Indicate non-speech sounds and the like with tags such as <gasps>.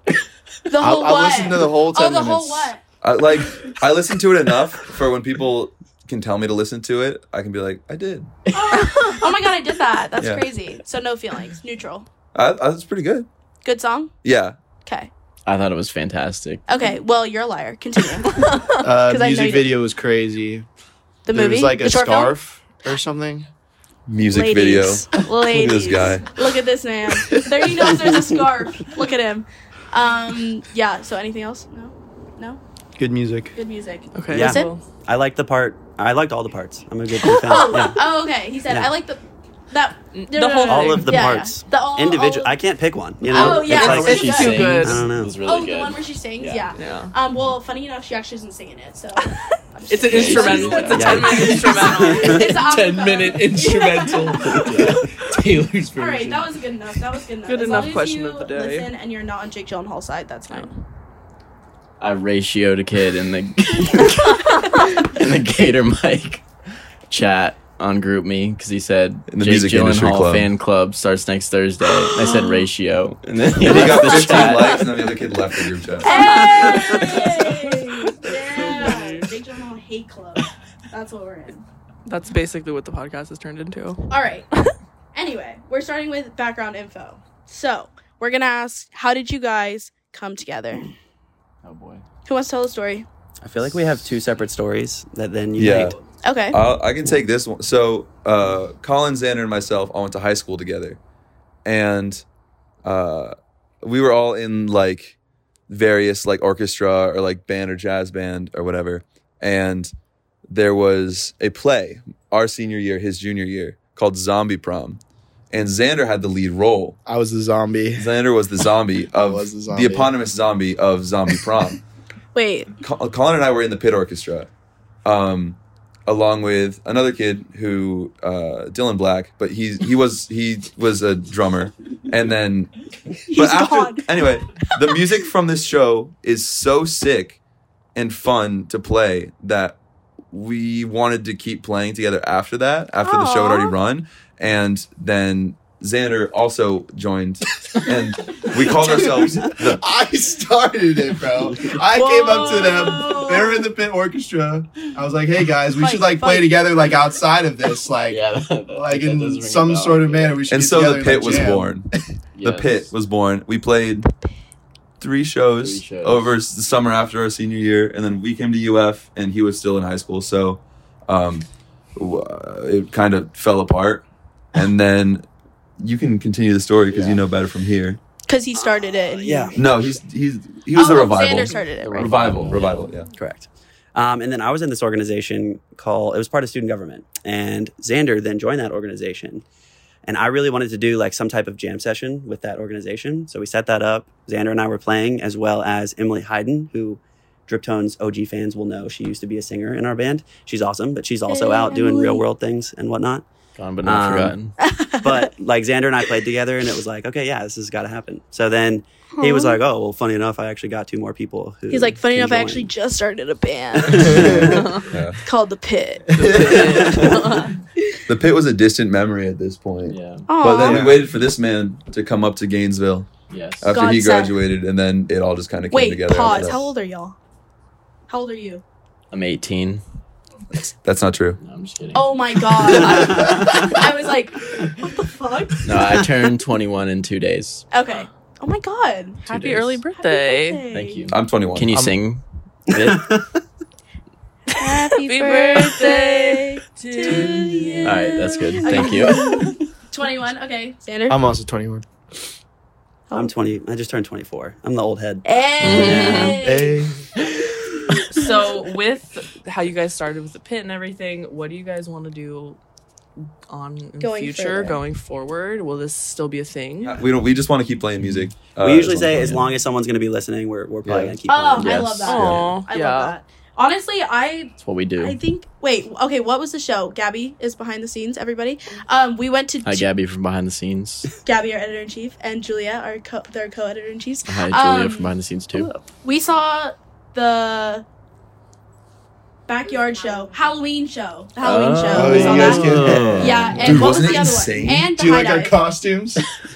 The I, whole I what? listened to the whole oh, ten the whole minutes. what? I like I listen to it enough for when people can tell me to listen to it, I can be like, I did. oh oh my god, I did that. That's <laughs> Yeah. crazy. So no feelings, neutral. I, I was pretty good. Good song. Yeah. Okay. I thought it was fantastic. Okay. Well, you're a liar. Continue. <laughs> Uh, 'Cause I know you music did. video was crazy. The there movie. was like the a short film? scarf or something. Music <laughs> Ladies. Ladies. Look at this Look at this man. There he knows there's a scarf. Look at him. Um. Yeah. So anything else? No. No. Good music. Good music. okay Yeah. well, I like the part. I liked all the parts. I'm a good fan. Oh. Yeah. <laughs> Oh. Okay. He said Yeah. I like the that The no, no, no, whole no, thing. All no. of the Yeah, yeah. parts. The all Individual. all- I can't pick one. You know. Oh, yeah. It's That's like, what she she said. sings I don't know. is Oh, really the <laughs> one where good. she sings. Yeah. Yeah. yeah Um. Well, funny enough, she actually isn't singing it. So it's an <laughs> Yeah. instrumental it's a Yeah. 10 minute it's an instrumental acapella. <laughs> Taylor's version. All right, that was good enough. That was good enough. Good As enough long as question you of the day. Listen, and you're not on Jake Gyllenhaal's side. That's fine. I ratioed a kid in the <laughs> in the Gator mic chat on group me because he said In the Jake music industry Gyllenhaal club. fan club starts next Thursday. And I <gasps> said ratio, and then he guy. He left got the 15 chat. likes and then the other kid left the group chat. Hey! yeah, Jake Gyllenhaal hate club. That's what we're in. that's basically what the podcast has turned <laughs> into All right. Anyway, we're starting with background info. So we're gonna ask, how did you guys come together? Oh boy, Who wants to tell the story? I feel like we have two separate stories that then you Yeah. made. Okay. I'll, I can take this one. So, uh, Colin, Xander, and myself all went to high school together. And uh, we were all in like various like orchestra or like band or jazz band or whatever. And there was a play our senior year, his junior year, called Zombie Prom. And Xander had the lead role. I was the <laughs> zombie. Xander was the zombie <laughs> I of was the the zombie. eponymous zombie of Zombie Prom. Wait. Col- Colin uh, and I were in the pit orchestra, um, along with another kid who uh, Dylan Black, but he he was he was a drummer, and then He's gone. <laughs> anyway, the music from this show is so sick and fun to play that we wanted to keep playing together after that after the show had already Aw. run, and then Xander also joined, and we called ourselves the I started it, bro. I came up to them they were in the pit orchestra. I was like, hey guys, we Fight, should like fight. play together like outside of this, like yeah, that- that- like that does in ring a some bell. sort of manner. We should. and get so together the pit like, was jam. born. The Yes. pit was born. We played three shows, Three shows. over s- the summer after our senior year, and then we came to UF, and he was still in high school, so um, w- uh, it kind of fell apart. And then you can continue the story because you know better from here. Because he started it. And he- yeah. No, he's he's he was Oh, the revival. Xander started it, right? Revival, revival, yeah. Correct. Um, and then I was in this organization called, it was part of student government. And Xander then joined that organization. And I really wanted to do like some type of jam session with that organization. So we set that up. Xander and I were playing, as well as Emily Hayden, who Driptone's OG fans will know. She used to be a singer in our band. She's awesome, but she's also Hey, out doing Emily. real world things and whatnot. Gone but not forgotten. Um, <laughs> But like Xander and I played together, and it was like, okay, yeah, this has got to happen. So then he was like, oh, well, funny enough, I actually got two more people. Who He's like, funny can enough, I join." <laughs> actually just started a band. <laughs> <laughs> it's <laughs> called The Pit. The pit was a distant memory at this point. Yeah. But then Aw. we waited for this man to come up to Gainesville Yes. after he God sent- graduated, and then it all just kind of came Wait, together. after pause. that. How old are y'all? How old are you? I'm 18. That's not true. No, I'm just kidding. Oh my god. I, I was like, <laughs> what the fuck? No, I turned 21 in two days. Okay. Oh my god. Happy days. early Happy birthday. Thank you. I'm 21. Can you I'm- <laughs> sing? it? Happy Happy birthday to to you. All right, that's good. Okay. Thank you. <laughs> 21. Okay. Xander. I'm also 21. I'm 20. I just turned 24. I'm the old head. hey. Hey. so with how you guys started with the pit and everything what do you guys want to do on in the Going future further. going forward will this still be a thing We don't. We just want to keep playing music. Uh, we usually as long say we as can. long as someone's going to be listening, we're, we're probably Yeah. going to keep Oh, playing. I Yes. love that. Aw, I yeah love that. Honestly, I That's what I we do. think. Wait. Okay. What was the show? Gabby is behind the scenes. Everybody. Um, we went to Hi, two- Gabby from behind the scenes. Gabby, our editor in chief, and Julia, our co their co editor in chiefs. <laughs> Hi, Julia Um, from behind the scenes too. We saw the backyard show, Halloween show, the Halloween show. Oh, We you saw guys that. <laughs> can- yeah, and Dude, what was the wasn't other it insane? one? And the Do you like our hideout. costumes?